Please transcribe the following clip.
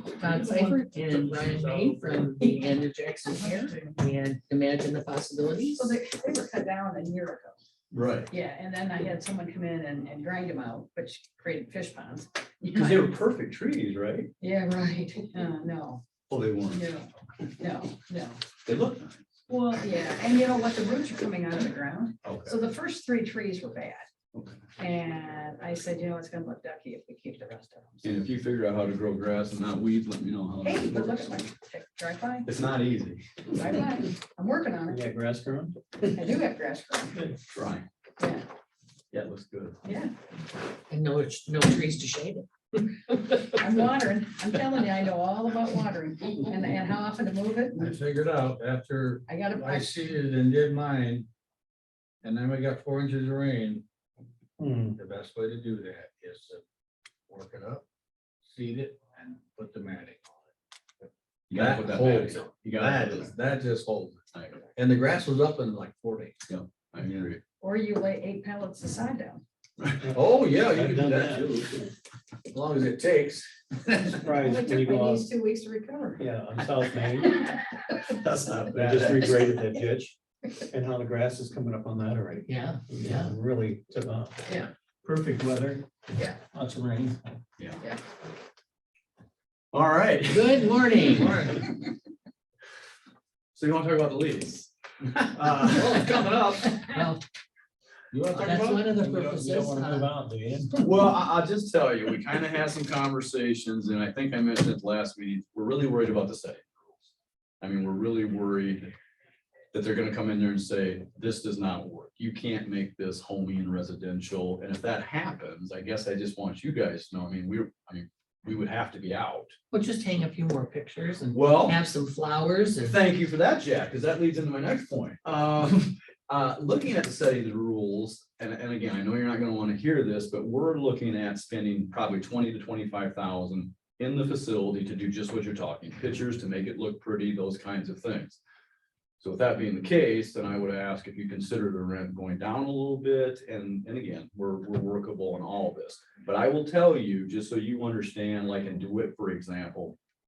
Todd Seifert and Brian May from the Andrew Jackson Hair and Imagine the Possibilities. So they, they were cut down a year ago. Right. Yeah, and then I had someone come in and, and grind them out, which created fish ponds. Because they were perfect trees, right? Yeah, right. Uh, no, Oh, they weren't. no, no, no. They look nice. Well, yeah, and you know what? The roots are coming out of the ground. Okay. So the first three trees were bad. Okay. And I said, you know, it's gonna look ducky if we keep the rest of them. And if you figure out how to grow grass and not weeds, let me know how. Hey, it but look works. at my, drive by, It's not easy. drive by. I'm working on it. Yeah, grass growing. I do have grass growing. Try. Yeah, Yeah, it looks good. yeah. And no, no trees to shade it. I'm watering. I'm telling you, I know all about watering and, and how often to move it. I figured out after I gotta, I I- seeded and did mine. And then we got four inches of rain, Hmm, the best way to do that is to work it up, seed it and put the matting You on it. gotta That put that holds back. it. You That gotta. is, that just holds it. put that back. And the grass was up in like four days. I I agree. or you lay eight pallets aside down. Oh, yeah, you can I've do done that that. too, as long as it takes. Well, It Surprised when you took go me out, these two weeks to recover. yeah, on South Main, It That's not they just regraded that ditch and how the grass is coming up on that already. Yeah, Yeah, yeah. really took off. Yeah. Perfect weather. Yeah. Lots of rain. All right. Good morning. So you want to talk about the leaves? Uh, it's coming up. Well, You wanna talk That's about it? one of You the don't want to move purposes. out, do you? Well, I, I'll just tell you, we kind of had some conversations and I think I mentioned it last meeting, we're really worried about the setting rules. I mean, we're really worried that they're gonna come in there and say, this does not work. You can't make this homey and residential. And if that happens, I guess I just want you guys to know, I mean, we're, I mean, we would have to be out. We'll just hang a few more pictures and Well, have some flowers and. Thank you for that, Jack, because that leads into my next point. Um, uh, looking at the setting of the rules, and, and again, I know you're not gonna wanna hear this, but we're looking at spending probably twenty to twenty-five thousand in the facility to do just what you're talking, pictures to make it look pretty, those kinds of things. So with that being the case, then I would ask if you consider the rent going down a little bit, and, and again, we're, we're workable in all of this. But I will tell you, just so you understand, like in DeWitt, for example,